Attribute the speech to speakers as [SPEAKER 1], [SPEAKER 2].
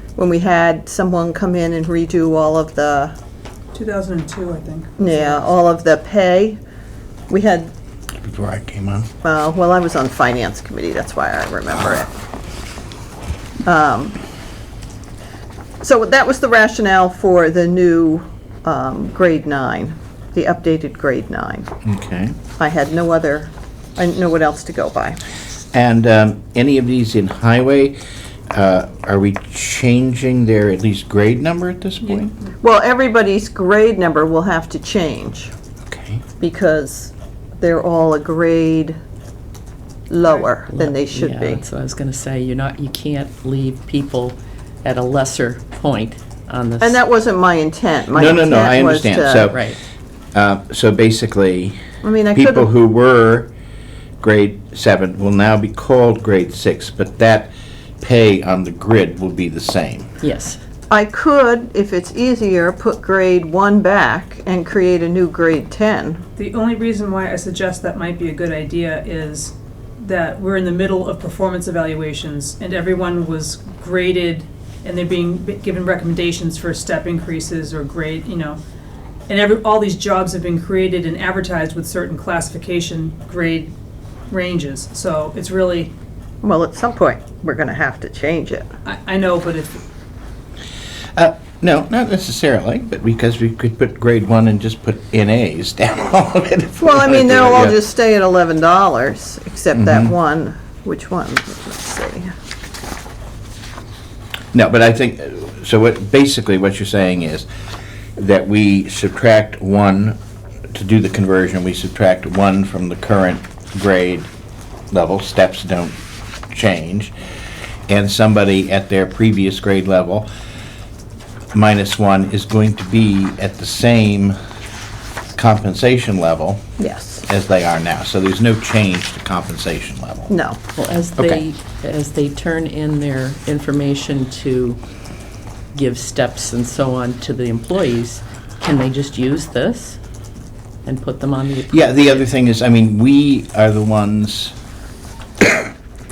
[SPEAKER 1] when we had someone come in and redo all of the,
[SPEAKER 2] 2002, I think.
[SPEAKER 1] yeah, all of the pay. We had
[SPEAKER 3] Before I came on.
[SPEAKER 1] Uh, Well, I was on Finance Committee, that's why I remember it. Um, So that was the rationale for the new um, grade nine, the updated grade nine.
[SPEAKER 3] Okay.
[SPEAKER 1] I had no other, I didn't know what else to go by.
[SPEAKER 3] And um, any of these in highway, uh, are we changing their at least grade number at this point?
[SPEAKER 1] Well, everybody's grade number will have to change
[SPEAKER 3] Okay,
[SPEAKER 1] because they're all a grade lower than they should
[SPEAKER 4] Yeah,
[SPEAKER 1] be.
[SPEAKER 4] that's what I was gonna say, you're not, you can't leave people at a lesser point on this.
[SPEAKER 1] And that wasn't my intent. My
[SPEAKER 3] No, no, no,
[SPEAKER 1] intent
[SPEAKER 3] I
[SPEAKER 1] was
[SPEAKER 3] understand.
[SPEAKER 1] to-
[SPEAKER 3] So-
[SPEAKER 4] Right.
[SPEAKER 3] Uh, so basically,
[SPEAKER 1] I mean, I
[SPEAKER 3] people
[SPEAKER 1] could've-
[SPEAKER 3] who were grade seven will now be called grade six, but that pay on the grid will be the same.
[SPEAKER 4] Yes,
[SPEAKER 1] I could, if it's easier, put grade one back and create a new grade 10.
[SPEAKER 2] The only reason why I suggest that might be a good idea is that we're in the middle of performance evaluations and everyone was graded and they're being b- given recommendations for step increases or grade, you know. And every, all these jobs have been created and advertised with certain classification grade ranges. So it's really,
[SPEAKER 1] Well, at some point, we're going to have to change it.
[SPEAKER 2] I, I know, but if,
[SPEAKER 3] Uh, No, not necessarily, but because we could put grade one and just put NAs down all of it. if we
[SPEAKER 1] Well, I mean,
[SPEAKER 3] wanted to,
[SPEAKER 1] they'll all
[SPEAKER 3] yeah.
[SPEAKER 1] just stay at $11, except that one, which one? Let's see.
[SPEAKER 3] No, but I think, so what, basically what you're saying is that we subtract one, to do the conversion, we subtract one from the current grade level, steps don't change, and somebody at their previous grade level, minus one, is going to be at the same compensation level
[SPEAKER 1] Yes.
[SPEAKER 3] as they are now. So there's no change to compensation level.
[SPEAKER 1] No.
[SPEAKER 4] well, as
[SPEAKER 3] Okay.
[SPEAKER 4] they, as they turn in their information to give steps and so on to the employees, can they just use this and put them on the?
[SPEAKER 3] Yeah, the other thing is, I mean, we are the ones